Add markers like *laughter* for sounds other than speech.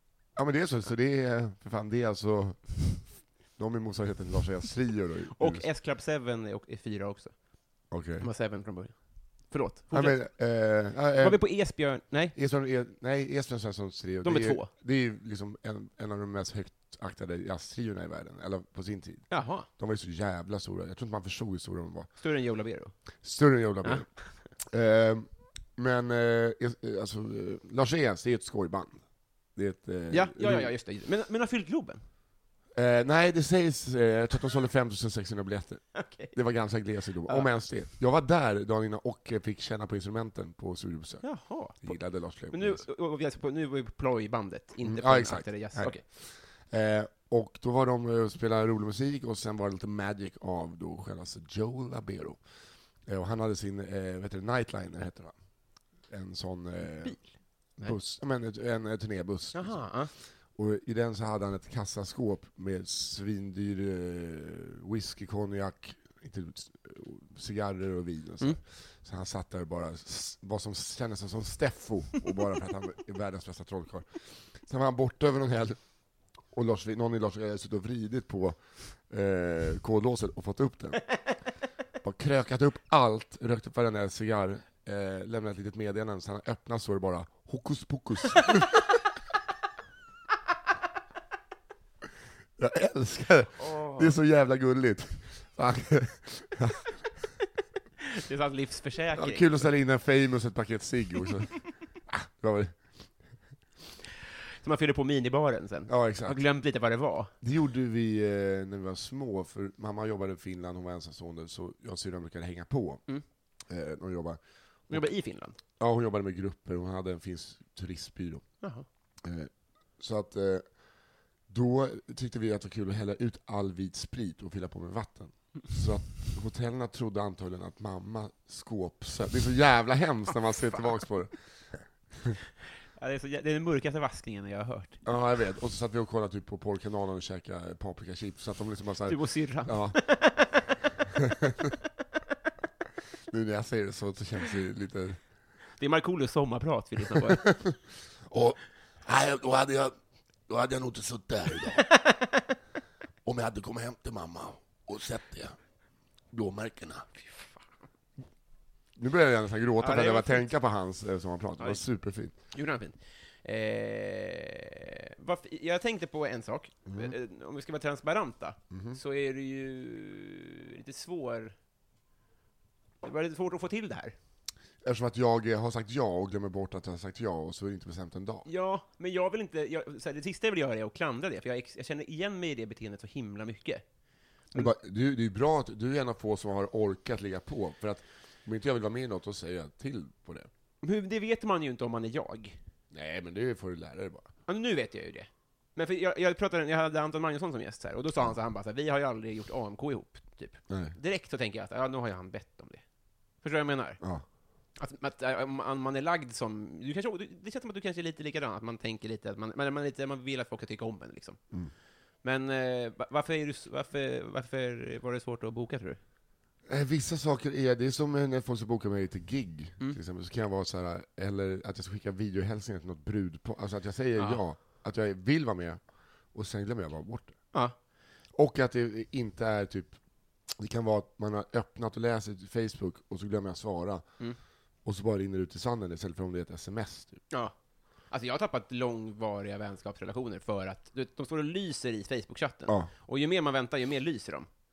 Ja men det är så, så det är, för fan, det är alltså, de är motsvarigheten till Lars Vegas trio då. i Och USA. S-Club 7 är, och- är fyra också. Okej. De har 7 från början. Förlåt. Ja, Fortsätt. men, eh, eh, Var vi på Esbjörn? Nej. Esbjörn, eh, nej, Esbjörn Svenssons trio. De är det två. Det är ju liksom en, en av de mest högt aktade jazztriorna i världen, eller på sin tid. Jaha. De var ju så jävla stora, jag tror inte man förstod hur stora de var. Större än Joe eh, Labero. Större än Joe Labero. Eh, men eh, es- eh, alltså, eh, Lars Vegas, det är ett skojband. Det är ett, eh, Ja, ja, ja, ja, just det. Men, men har fyllt Globen? *laughs* Eh, nej, det sägs, eh, jag tror att de sålde 5600 biljetter. Okej. Det var ganska glest då, om ens det. Jag var där dagen innan och eh, fick känna på instrumenten på studiebesök. Jaha. Jag gillade Lars Men nu, Lejonborg. och- och vi är alltså på, nu var vi på plojbandet, inte Mm, på ja, den exakt. aktade jazz. Nej. Okej. Eh, och då var de eh, och spelade rolig musik, och sen var det lite magic av då självaste Joe Labero. Eh, och han hade sin, eh, vet du, Nightliner heter han. En sån... Eh, Bil? Nej. Buss, ja, men ett- en, en turnébuss. Jaha. ja. Och i den så hade han ett kassaskåp med svindyr eh, whisky, konjak, inte, eh, cigarrer och vin och så. Mm. Så han satt där och bara, s- vad som kändes som Steffo, och bara för att han är världens bästa trollkarl. Sen var han borta över någon helg, och Lars, någon i Lars hade suttit och vridit på eh, kodlåset och fått upp den. Bara krökat upp allt, rökt upp varenda cigarr, eh, lämnat ett litet meddelande, så han öppnade så var det bara hokus pokus. *laughs* Jag älskar det. Det är så jävla gulligt. Fan, Det är sant ja, livsförsäkring. Kul att ställa in en Famous och ett paket cigg också. Ah, det var väl- Som man fyller på minibaren sen. Ja, Jag har exakt. glömt lite vad det var. Det gjorde vi eh, när vi var små, för mamma jobbade i Finland, hon var ensamstående, så jag och syrran brukade hänga på. Mm. Eh, hon jobbar. Hon jobbar i Finland. Ja, hon jobbade med grupper, hon hade en finsk turistbyrå. Jaha. Eh, Så att eh, då tyckte vi att det var kul att hälla ut all vit sprit och fylla på med vatten. Så att hotellerna trodde antagligen att mamma skåpsöp. Det är så jävla hemskt när man ser tillbaka på det. Ja, det, är så, jä- det är den mörkaste vaskningen jag har hört. Ja, jag vet. Och så satt vi och kollade typ på porrkanalen och käkade paprikachips. Så att de liksom bara så här, Du Typ och syrran. *laughs* Ja. nu när jag säger det så, så känns det lite... Det är Markoolios sommarprat vi lyssnar *laughs* på. Och, nej, då hade jag, då hade jag nog inte suttit här idag. Om jag hade kommit hem till mamma och sett det. Blåmärkena. Nu börjar jag nästan Ja, gråta för det att jag var bara fint. tänka på hans eh, som han pratade. Det var Oj. superfint. Gjorde han fint? Eh, varför- jag tänkte på en sak. Mm. Eh, Om vi ska vara transparenta, Mm-hmm. så är det ju lite svår... Det var lite svårt att få till det här. Eftersom att jag eh, har sagt ja och glömmer bort att jag har sagt ja, och så är det inte bestämt en dag. Ja, men jag vill inte... Jag, så här, det sista jag vill göra är att klandra det, för jag, ex- jag känner igen mig i det beteendet så himla mycket. Det är Mm. bara- Du, det är bra att du är en av få som har orkat ligga på, för att om inte jag vill vara med i något, då säger jag till på det. Men det vet man ju inte om man är jag. Nej, men det får du lära dig bara. Ja, nu vet jag ju det. Men för jag, jag, pratade, jag hade Anton Magnusson som gäst, så här, och då sa han så här, han bara så här, vi har ju aldrig gjort AMK ihop, typ. Nej. Direkt så tänker jag att, ja, nu har ju han bett om det. Förstår du vad jag menar? Ja. Att, att äh, om man- man är lagd som, du kanske, du- det känns som att du kanske är lite likadan, att man tänker lite att man, man, man, är lite, man vill att folk ska tycka om en liksom. Men eh, va- varför, är du, s- varför, varför var det svårt att boka tror du? Eh, Vissa saker är, det är som när folk ska boka mig till gig, till exempel, så kan jag vara så här, eller att jag ska skicka videohälsningar till något brudpar, alltså att jag säger ja. att jag vill vara med, och sen glömmer jag bara bort det. Ja. Och att det inte är typ, det kan vara att man har öppnat och läst Facebook, och så glömmer jag svara, och så bara rinner det ut i sanden istället för om det är ett sms. Typ. ja. Alltså jag har tappat långvariga vänskapsrelationer för att du, vet, de står och lyser i Facebook-chatten. Ja. Och ju mer man väntar, ju mer lyser de.